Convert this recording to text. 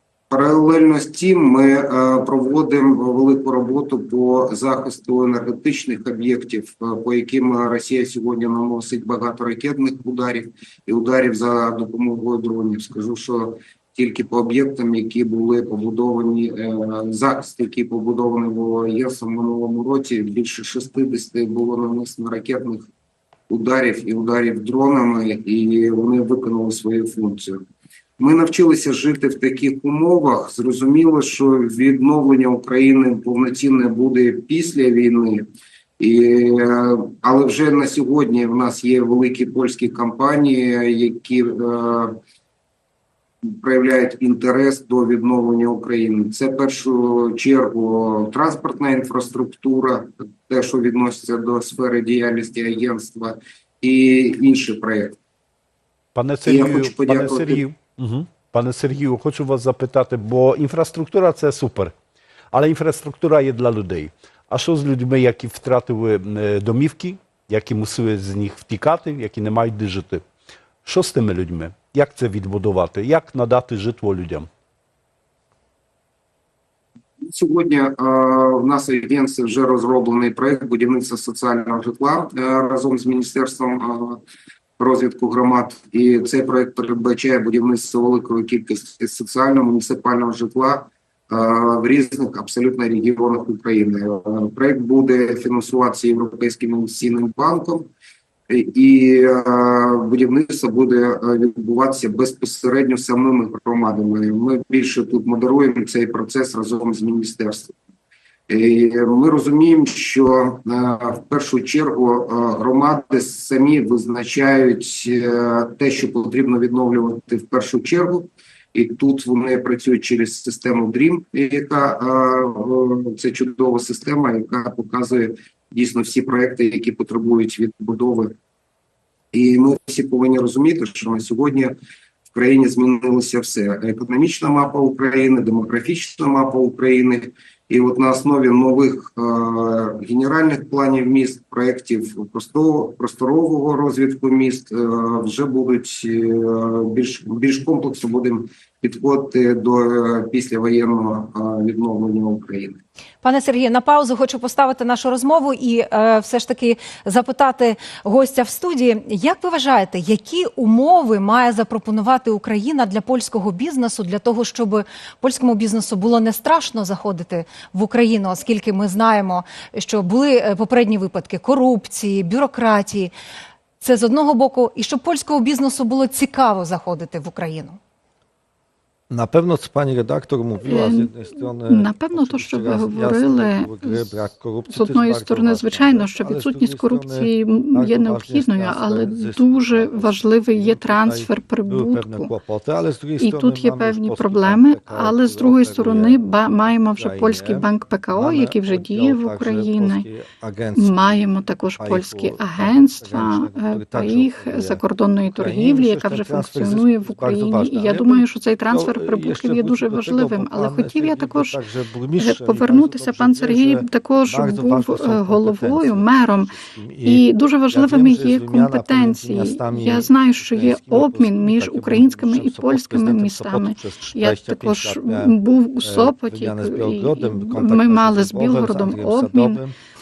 паралельно з тим ми проводимо велику роботу по захисту енергетичних об'єктів, по яким Росія сьогодні наносить багато ракетних ударів і ударів за допомогою дронів. Скажу, що тільки по об'єктам, які були побудовані, е, захист, який побудований було ЄС в минулому році, більше 60 було нанесено ракетних ударів і ударів дронами, і вони виконали свою функцію. Ми навчилися жити в таких умовах. Зрозуміло, що відновлення України повноцінне буде після війни. І, е, але вже на сьогодні в нас є великі польські компанії, які е, проявляють інтерес до відновлення України. Це в першу чергу транспортна інфраструктура, те, що відноситься до сфери діяльності агентства, і інші проекти. Пане Сергію, пане. Сергію, угу. пане Сергію, хочу вас запитати, бо інфраструктура це супер, але інфраструктура є для людей. А що з людьми, які втратили е, домівки, які мусили з них втікати, які не мають де жити? Що з тими людьми? Як це відбудувати? Як надати житло людям? Сьогодні е, в нас агентстві вже розроблений проект будівництва соціального житла е, разом з міністерством е, розвитку громад. І цей проект передбачає будівництво великої кількості соціального муніципального житла е, в різних абсолютно регіонах України. Проект буде фінансуватися Європейським інвестиційним банком. І е, будівництво буде е, відбуватися безпосередньо самими громадами. Ми більше тут модеруємо цей процес разом з міністерством. Ми розуміємо, що е, в першу чергу громади самі визначають те, що потрібно відновлювати в першу чергу. І тут вони працюють через систему DREAM, яка це чудова система, яка показує дійсно всі проекти, які потребують відбудови. І ми всі повинні розуміти, що на сьогодні в країні змінилося все: економічна мапа України, демографічна мапа України. І от на основі нових е, генеральних планів міст, проєктів просторового, розвитку міст е, вже будуть е, більш більш комплексно будемо підходити до е, післявоєнного е, відновлення України. Пане Сергію, на паузу хочу поставити нашу розмову і е, все ж таки запитати гостя в студії. Як ви вважаєте, які умови має запропонувати Україна для польського бізнесу для того, щоб польському бізнесу було не страшно заходити в Україну, оскільки ми знаємо, що були е, попередні випадки корупції, бюрократії. Це з одного боку, і щоб польського бізнесу було цікаво заходити в Україну. Na pewno, co pani redaktor mówiła, z jednej strony. на певно, то, що ви говорили, З одної сторони, звичайно, що відсутність корупції є необхідною, але дуже важливий є трансфер прибутку. І тут є певні проблеми, але з другої сторони маємо вже польський банк ПКО, який вже діє в Україні. Маємо також польські агентства е, оперує закордонної торгівлі, яка вже функціонує в Україні. І я думаю, що цей трансфер e, прибутків є дуже важливим. Але хотів я також е, повернутися. Пан Сергій також був е, головою, мером. І дуже важливими є компетенції. Я знаю, що є обмін між українськими і польськими містами. Я 25 також був у e, z і Ми мали з Білгородом обмін.